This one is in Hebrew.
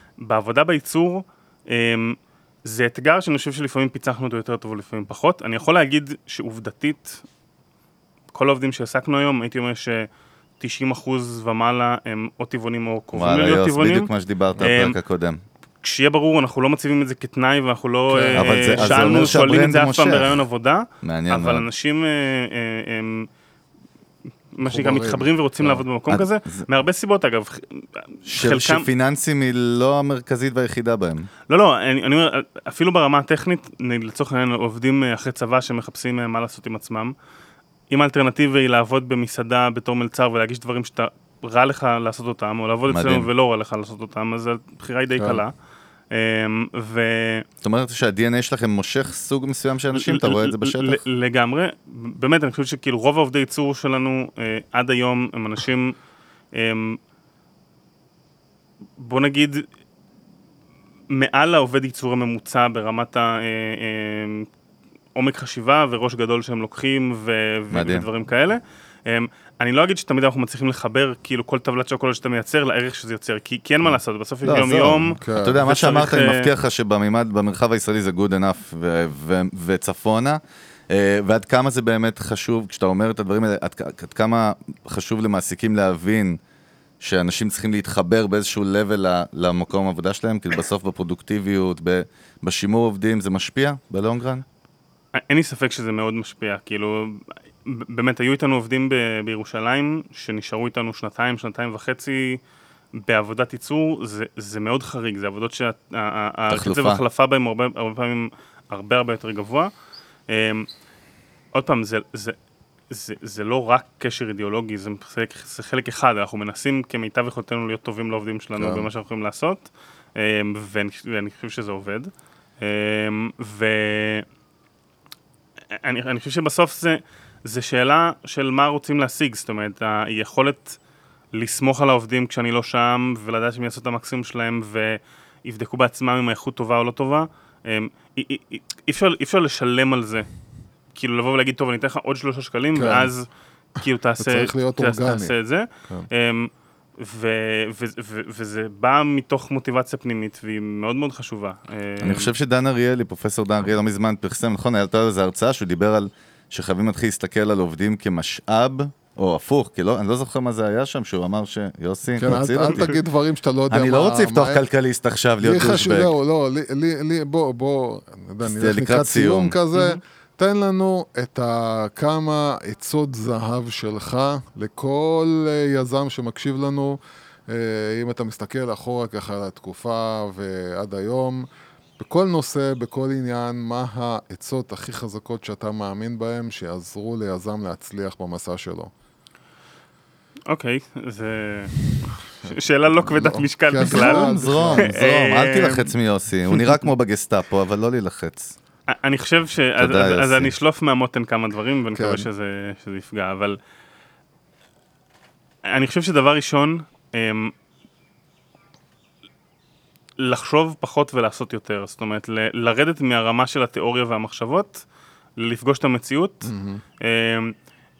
בעבודה בייצור, אמ, זה אתגר שאני חושב שלפעמים פיצחנו אותו יותר טוב ולפעמים פחות. אני יכול להגיד שעובדתית, כל העובדים שהעסקנו היום, הייתי אומר 90% ומעלה הם או טבעונים או קרובים וואלה, להיות יוס, טבעונים. בדיוק מה שדיברת אמ, בפרק הקודם. כשיהיה ברור, אנחנו לא מציבים את זה כתנאי ואנחנו לא כן. אה, אבל שאלנו, שואלים את זה אף פעם מושך. בראיון עבודה, מעניין אבל מאוד. אנשים, אה, אה, מה שנקרא. מתחברים ורוצים כן. לעבוד במקום כזה, זה- מהרבה סיבות אגב. חלקם- שפיננסים היא לא המרכזית והיחידה בהם. לא, לא, אני, אומר, אפילו ברמה הטכנית, לצורך העניין עובדים אה, אחרי צבא שמחפשים אה, מה לעשות עם עצמם. אם האלטרנטיבה היא לעבוד במסעדה בתור מלצר ולהגיש דברים שאתה רע לך לעשות אותם, או לעבוד. אצלנו ולא רע לך לעשות אותם, אז הבחירה היא די כן. קלה. אמ, ו... זאת אומרת שה-DNA שלכם מושך סוג מסוים של אנשים, אתה רואה את זה בשטח? לגמרי, באמת, אני חושב שכאילו רוב העובדי ייצור שלנו אה, עד היום הם אנשים, אה, בוא נגיד, מעל העובד ייצור הממוצע ברמת העומק חשיבה וראש גדול שהם לוקחים. ודברים כאלה. אה, אני לא אגיד שתמיד אנחנו מצליחים לחבר כאילו כל טבלת שוקולד שאתה מייצר לערך שזה יוצר, כי, כי אין מה לעשות, בסוף יש לא, יום. יום. כן. אתה יודע, מה שאמרת, אני אה, מבטיח לך שבמימד, במרחב הישראלי זה good enough ו- ו- וצפונה. אה, ועד כמה זה באמת חשוב, כשאתה אומר את הדברים האלה, עד, עד כמה חשוב למעסיקים להבין שאנשים צריכים להתחבר באיזשהו level ל- למקום העבודה שלהם, כאילו בסוף בפרודוקטיביות, ב- בשימור עובדים, זה משפיע בלונגרן? אין לי ספק שזה מאוד משפיע, כאילו, באמת היו איתנו עובדים ב- בירושלים שנשארו איתנו שנתיים, שנתיים וחצי בעבודת ייצור, זה, זה מאוד חריג, זה עבודות שהקצב. ההחלפה בהם הרבה, הרבה פעמים הרבה הרבה יותר גבוה. אמ, עוד פעם, זה, זה, זה, זה לא רק קשר אידיאולוגי, זה חלק, זה חלק אחד, אנחנו מנסים כמיטב יכולתנו להיות טובים לעובדים שלנו כן. במה שאנחנו יכולים לעשות, אמ, ואני, ואני חושב שזה עובד. אמ, ו... אני, אני חושב שבסוף זה, זה שאלה של מה רוצים להשיג, זאת אומרת, היכולת לסמוך על העובדים כשאני לא שם, ולדעת שהם יעשו את המקסימום שלהם, ויבדקו בעצמם אם האיכות טובה או לא טובה. אמ, אי, אפשר, לשלם על זה. כאילו לבוא ולהגיד, טוב, אני אתן לך עוד שלושה שקלים, כן. ואז כאילו תעשה, צריך להיות תעשה, אורגני. תעשה את זה. כן. אמ, ו, ו, ו, וזה בא מתוך מוטיבציה פנימית, והיא מאוד מאוד חשובה. אני אמ, חושב שדן אריאלי, פרופסור דן אריאלי, לא מזמן פרסם, נכון, הייתה לו איזו הרצאה שהוא דיבר על שחייבים להתחיל להסתכל על עובדים כמשאב, או הפוך, כי לא, אני לא זוכר מה זה היה שם, שהוא אמר ש... יוסי, כן, תציל אל, אל אותי. תגיד דברים שאתה לא יודע אני מה... לא רוצה לפתוח מה- כלכליסט עכשיו, להיות לי חשוב, דושבג. לא, לא, לי, לי, לי, בוא, בוא, אני יודע, נלך לקראת סיום. סיום כזה. תן לנו את כמה עצות זהב שלך לכל אה, יזם שמקשיב לנו. אה, אם אתה מסתכל אחורה ככה על התקופה ועד היום, בכל נושא, בכל עניין, מה העצות הכי חזקות שאתה מאמין בהן שיעזרו ליזם להצליח במסע שלו? אוקיי, זה שאלה לא כבדת לא, משקל כן, בכלל. זרום, זרום, זרום, אל אה, תילחץ מיוסי, הוא נראה כמו בגסטאפו, אבל לא להילחץ. אני חושב ש... אז-. אני אשלוף מהמותן כמה דברים, ואני כן. מקווה שזה שזה יפגע, אבל... אני חושב שדבר ראשון, אמ, לחשוב פחות ולעשות יותר. זאת אומרת, ל- לרדת מהרמה של התיאוריה והמחשבות, לפגוש את המציאות. אמ,